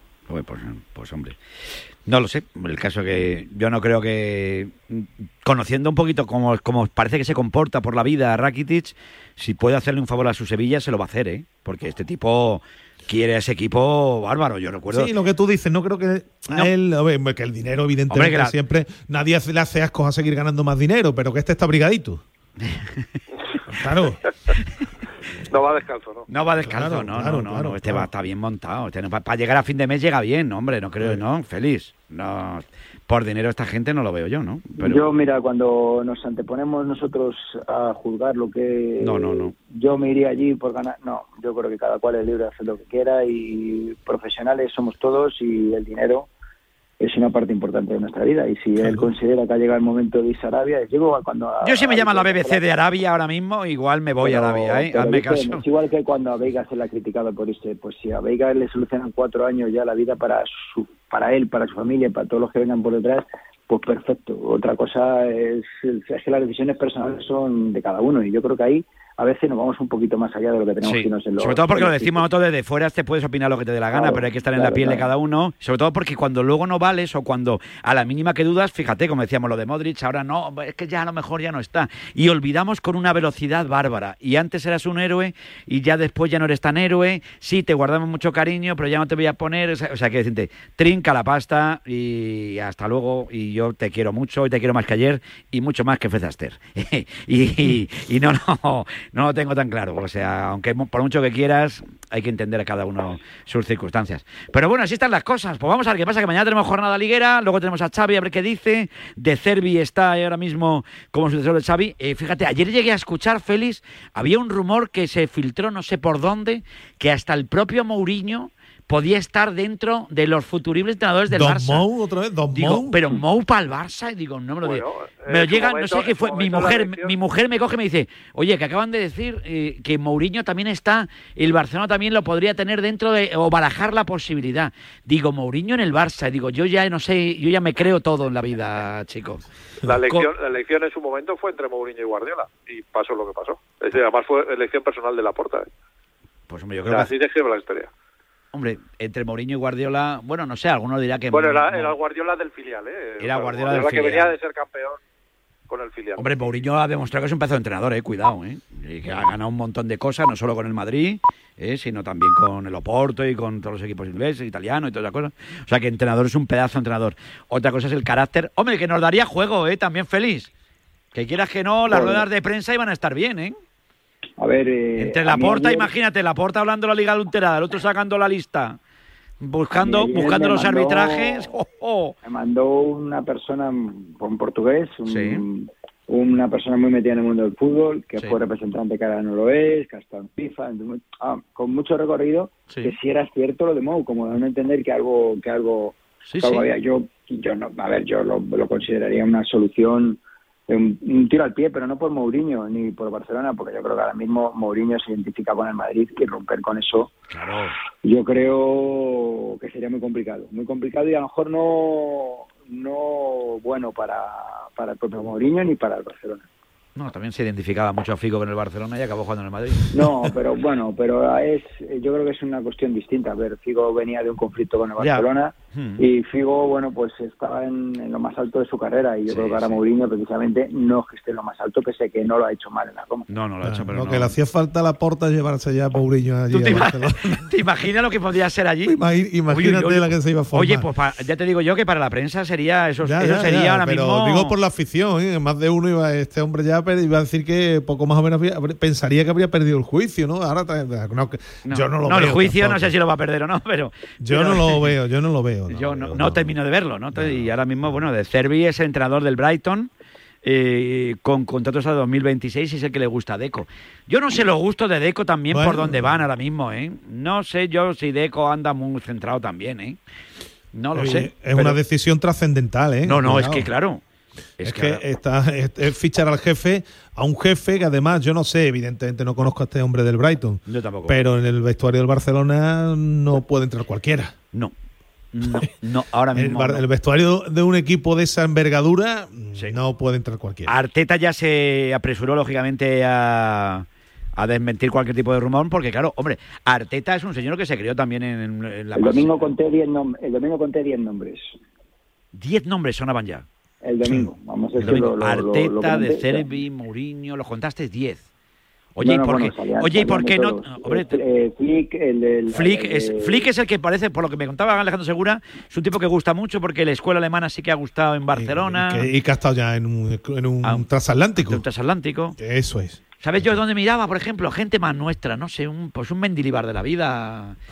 Pues, pues, hombre, no lo sé. El caso que yo no creo que, conociendo un poquito cómo, cómo parece que se comporta por la vida Rakitic, si puede hacerle un favor a su Sevilla, se lo va a hacer, ¿eh? Porque este tipo quiere a ese equipo bárbaro. Yo recuerdo. Sí, lo que tú dices, no creo que a No. él, a que el dinero evidentemente Hombre, que la- siempre, nadie le hace asco a seguir ganando más dinero, pero que este está brigadito. claro. No va descalzo, ¿no? No va descalzo, Claro, no, claro, no, no, claro, no, Este claro. va, está bien montado. Este no- para llegar a fin de mes llega bien, hombre, no creo, ¿no? Feliz. No, por dinero esta gente no lo veo yo, ¿no? Pero Yo, mira, cuando nos anteponemos nosotros a juzgar lo que... No, no, no. Yo me iría allí por ganar... No, yo creo que cada cual es libre de hacer lo que quiera y profesionales somos todos y el dinero es una parte importante de nuestra vida. Y si él considera que ha llegado el momento de irse a Arabia, llego cuando... a- yo si me llama la BBC de Arabia ahora mismo, igual me voy a Arabia, ¿eh? Hazme caso. Es igual que cuando a Veiga se le ha criticado por irse. Pues si a Veiga le solucionan cuatro años ya la vida para su, para él, para su familia, para todos los que vengan por detrás, pues perfecto. Otra cosa es, es que las decisiones personales son de cada uno y yo creo que ahí a veces nos vamos un poquito más allá de lo que tenemos Sí, que irnos en los- sobre todo porque lo decimos nosotros desde fuera, te puedes opinar lo que te dé la gana, Claro, pero hay que estar en la claro, piel de cada uno, sobre todo porque cuando luego no vales o cuando a la mínima que dudas, fíjate, como decíamos lo de Modric, ahora no, es que ya a lo mejor ya no está. Y olvidamos con una velocidad bárbara. Y antes eras un héroe y ya después ya no eres tan héroe, sí, te guardamos mucho cariño, pero ya no te voy a poner, o sea, o sea, que decirte, trinca la pasta y hasta luego, y yo te quiero mucho y te quiero más que ayer y mucho más que Fred Astaire. y, y- y no, no, no lo tengo tan claro. O sea, aunque por mucho que quieras, hay que entender a cada uno sus circunstancias. Pero bueno, así están las cosas. Pues vamos a ver qué pasa, que mañana tenemos jornada liguera, luego tenemos a Xavi a ver qué dice. De Cervi está ahora mismo como sucesor de Xavi. Eh, fíjate, ayer llegué a escuchar, Félix, había un rumor que se filtró no sé por dónde, que hasta el propio Mourinho podía estar dentro de los futuribles entrenadores del Don Barça. Mou, otra vez, Don Digo, Mou. pero Mou para el Barça, y digo, no me lo Bueno, digo. en Me lo su llega, no momento- sé qué fue. Mi mujer, mi mujer me coge y me dice, oye, que acaban de decir eh, que Mourinho también está, el Barcelona también lo podría tener dentro de, o barajar la posibilidad. Digo, Mourinho en el Barça, digo, yo ya no sé, yo ya me creo todo en la vida, chico. La elección, la elección en su momento fue entre Mourinho y Guardiola y pasó lo que pasó. Es decir, además fue elección personal de la porta. Pues hombre, yo O creo sea, que, así describe la historia. Hombre, entre Mourinho y Guardiola, bueno, no sé, alguno dirá que... Bueno, era, era el Guardiola del filial, ¿eh? Era Guardiola del que filial. venía de ser campeón con el filial. Hombre, Mourinho ha demostrado que es un pedazo de entrenador, eh, cuidado, eh. Y que ha ganado un montón de cosas, no solo con el Madrid, eh, sino también con el Oporto y con todos los equipos ingleses, italianos y todas las cosas. O sea que entrenador es un pedazo de entrenador. Otra cosa es el carácter. Hombre, que nos daría juego, eh, también feliz. Que quieras que no, las ruedas de prensa iban a estar bien, eh. A ver, eh, Entre la porta, ayer- imagínate, la porta hablando de la Liga Adulterada, el otro sacando la lista, buscando, buscando los mandó- arbitrajes. Oh, oh. Me mandó una persona en portugués, un- Sí. una persona muy metida en el mundo del fútbol, que Sí. fue representante que ahora no lo es, que ha estado en FIFA, entonces, ah, con mucho recorrido, Sí. que si era cierto lo de Mou, como dando a entender que algo, que algo, Sí. Yo, yo no, a ver, yo lo, lo consideraría una solución, un, un tiro al pie, pero no por Mourinho ni por Barcelona, porque yo creo que ahora mismo Mourinho se identifica con el Madrid y romper con eso Claro. yo creo que sería muy complicado, muy complicado y a lo mejor no, no bueno para, para el propio Mourinho ni para el Barcelona. No, también se identificaba mucho a Figo con el Barcelona y acabó jugando en el Madrid. No, pero bueno, pero es, yo creo que es una cuestión distinta. A ver, Figo venía de un conflicto con el Ya. Hmm. y Figo, bueno, pues estaba en, en lo más alto de su carrera y yo Sí, creo que ahora sí. Mourinho precisamente no es que esté en lo más alto, pese a que no lo ha hecho mal en la Roma. No, no lo ha hecho, pero lo no. que le hacía falta a la porta es llevarse ya a Mourinho allí ¿Tú te, ima- imaginas lo que podría ser allí? Imagínate Oye, oye, la que se iba a formar. Oye, pues pa- ya te digo yo que para la prensa sería eso, Ya, eso ya, sería ya, ahora pero mismo. digo por la afición, ¿eh? más de uno iba este hombre ya iba a decir que poco más o menos pensaría que habría perdido el juicio, ¿no? Ahora no, que- No, yo no lo no, veo. el juicio no sé si lo va a perder o no, pero Yo pero- no lo veo, yo no lo veo. No. yo no, no termino de verlo, ¿no? Y ahora mismo, bueno, de Cervi es entrenador del Brighton. eh, con contratos hasta 2026 y es el que le gusta a Deco. Yo no sé los gustos de Deco también por dónde van ahora mismo, ¿eh? No sé yo si Deco anda muy centrado también, ¿eh? No lo Oye, sé. Es pero- una decisión trascendental, ¿eh? No, no, es que claro. Es, Es que, que- está, es, es fichar al jefe, a un jefe que además, yo no sé, evidentemente no conozco a este hombre del Brighton. Yo tampoco. Pero en el vestuario del Barcelona no puede entrar cualquiera. No. No, no, ahora El, mismo. bar- no. el vestuario de un equipo de esa envergadura no puede entrar cualquiera. Arteta ya se apresuró, lógicamente, a, a desmentir cualquier tipo de rumor, porque, claro, hombre, Arteta es un señor que se crió también en, en la El domingo conté 10 nom- el domingo conté 10 nombres. Diez nombres sonaban ya. El domingo, vamos a El decirlo. domingo. lo- lo- Arteta, lo de. Cervi, Mourinho, los contaste diez. Oye, No, no, ¿y por bueno, qué, salían- oye, ¿y por qué no? Hombre, Eh, eh, Flick, el del. Flick el es, Flick es el que parece, por lo que me contaba Alejandro Segura, es un tipo que gusta mucho porque la escuela alemana sí que ha gustado en Barcelona. Que- y que ha estado ya en un, en un Ah, transatlántico. Un transatlántico. Eso es. ¿Sabes yo dónde miraba, por ejemplo? Gente más nuestra, no sé, un, pues un mendilibar de la vida.